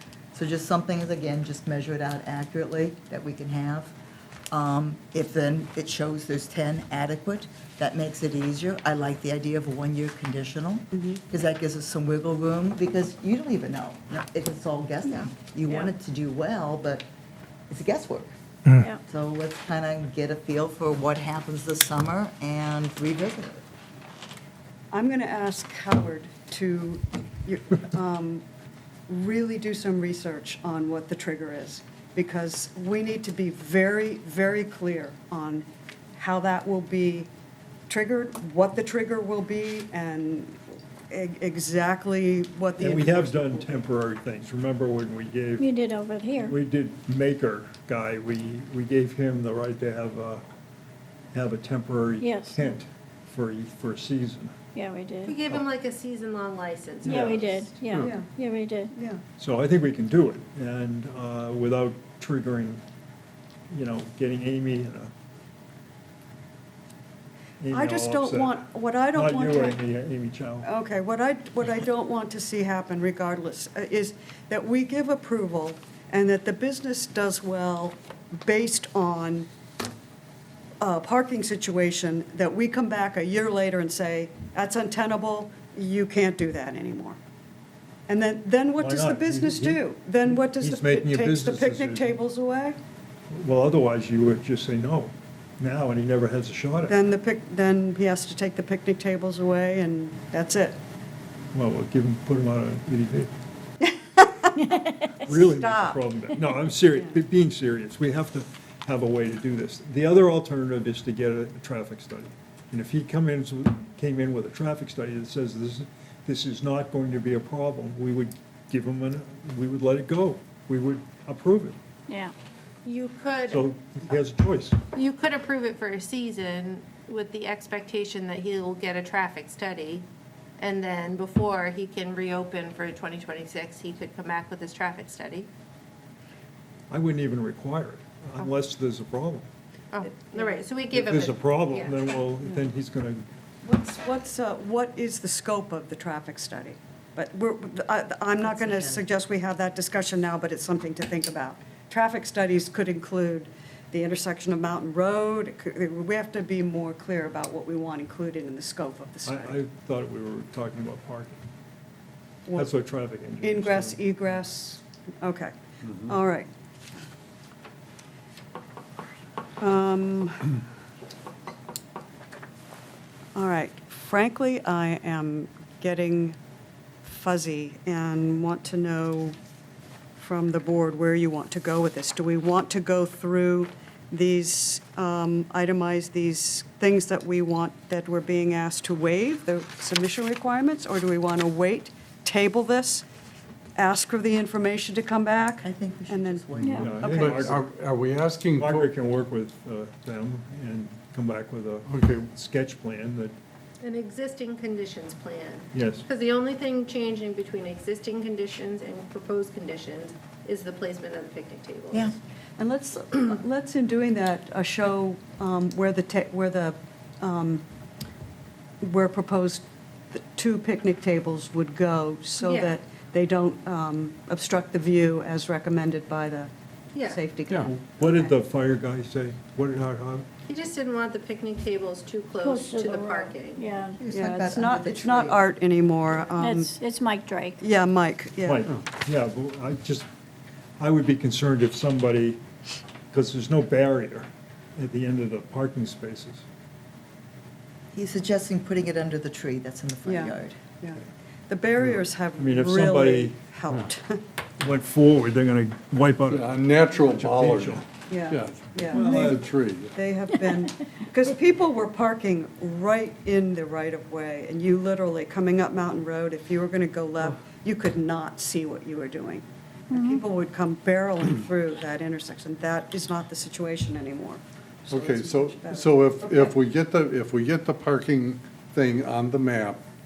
So just something, is, again, just measure it out accurately that we can have. Um, If then it shows there's 10 adequate, that makes it easier. I like the idea of a one-year conditional, because that gives us some wiggle room, because you don't even know. If it's all guessing. You want Yeah. it to do well, but it's guesswork. Yeah. So let's kind of get a feel for what happens this summer and revisit it. I'm going to ask Howard to um, really do some research on what the trigger is, because we need to be very, very clear on how that will be triggered, what the trigger will be, and e- exactly what the. And we have done temporary things. Remember when we You gave, did over here. we did Maker guy, we, we gave him the right to have a, have a temporary Yes. tent for, a- for a season. Yeah, we We did. gave him like a season-long license. Yeah, we almost. did. Yeah, Yeah. yeah, we did. Yeah, So I think we can do it, and uh, without triggering, you know, getting Amy in a. Amy I just all don't upset. want- what I don't want to- Not you, Amy, Amy Chow. okay, what I, what I don't want to see happen regardless uh, is that we give approval and that the business does well based on uh, parking situation that we come back a year later and say, that's untenable, you can't do that anymore. And then, then what Why does the not? business He- he- do? Then what does, he's the- making a it takes the business picnic decision. tables away? Well, otherwise you would just say no now, and he never has a shot at it. Then the pic, then he has to take the picnic tables away and that's it. Well, we'll give him, put him on an EDV. Really make a Stop. problem. there. No, I'm serious, be- being serious. We have to have a way to do this. The other alternative is to get a traffic study. And if he come in, came in with a traffic study that says this, this is not going to be a problem, we would give him an, we would let it go. We would approve it. Yeah. You could, So he has a choice. you could approve it for a season with the expectation that he'll get a traffic study. And then before he can reopen for 2026, he could come back with his traffic study. I wouldn't even require it unless there's a problem. Oh, all right, so we If give him. there's a yeah. problem, then well, then he's gonna, What's, what's, uh, what is the scope of the traffic study? But we're, I, I'm not going to suggest we have that discussion now, but it's something to think about. Traffic studies could include the intersection of Mountain Road. It could- We have to be more clear about what we want included in the scope of the I, study. I thought we were talking about parking. That's what traffic engineers. Ingress, do. egress, okay, Mm-hmm. all right. Um, All right, frankly, I am getting fuzzy and want to know from the board where you want to go with this. Do we want to go through these, um, itemize these things that we want, that we're being asked to waive, the submission requirements? Or do we want to wait, table this, ask for the information to come back? I think we should and then- just wait. Yeah. Yeah, I think Margaret- But are, are we asking, for- Margaret can work with uh, them and come back with Okay. a sketch plan that, An existing conditions plan. yes, Because the only thing changing between existing conditions and proposed conditions is the placement of the picnic tables. Yeah. And let's, let's in doing that, uh, show um, where the, ta- where the, um, where proposed the two picnic tables would go so Yeah. that they don't um, obstruct the view as recommended by the Yeah. safety. Yeah. committee. what did the fire guy say? What did, how, how? He just didn't want the picnic tables too close to the road. parking. Yeah. Yeah, it's not, it's not art anymore. um, It's, it's Mike Drake. Yeah, Mike, yeah. Right, Oh. yeah, but I just, I would be concerned if somebody, because there's no barrier at the end of the parking spaces. He's suggesting putting it under the tree that's in the front Yeah. yard. yeah. The barriers have I mean, if really somebody- helped. Went forward, they're gonna wipe out. a natural bollard? Yeah, yeah. Not a tree. They have been, because people were parking right in the right-of-way, and you literally, coming up Mountain Road, if you were going to go left, you could not see what you were doing. And people would come barreling through that intersection. That is not the situation anymore. Okay, it's so, much better. so if, if Okay. we get the, if we get the parking thing on the map,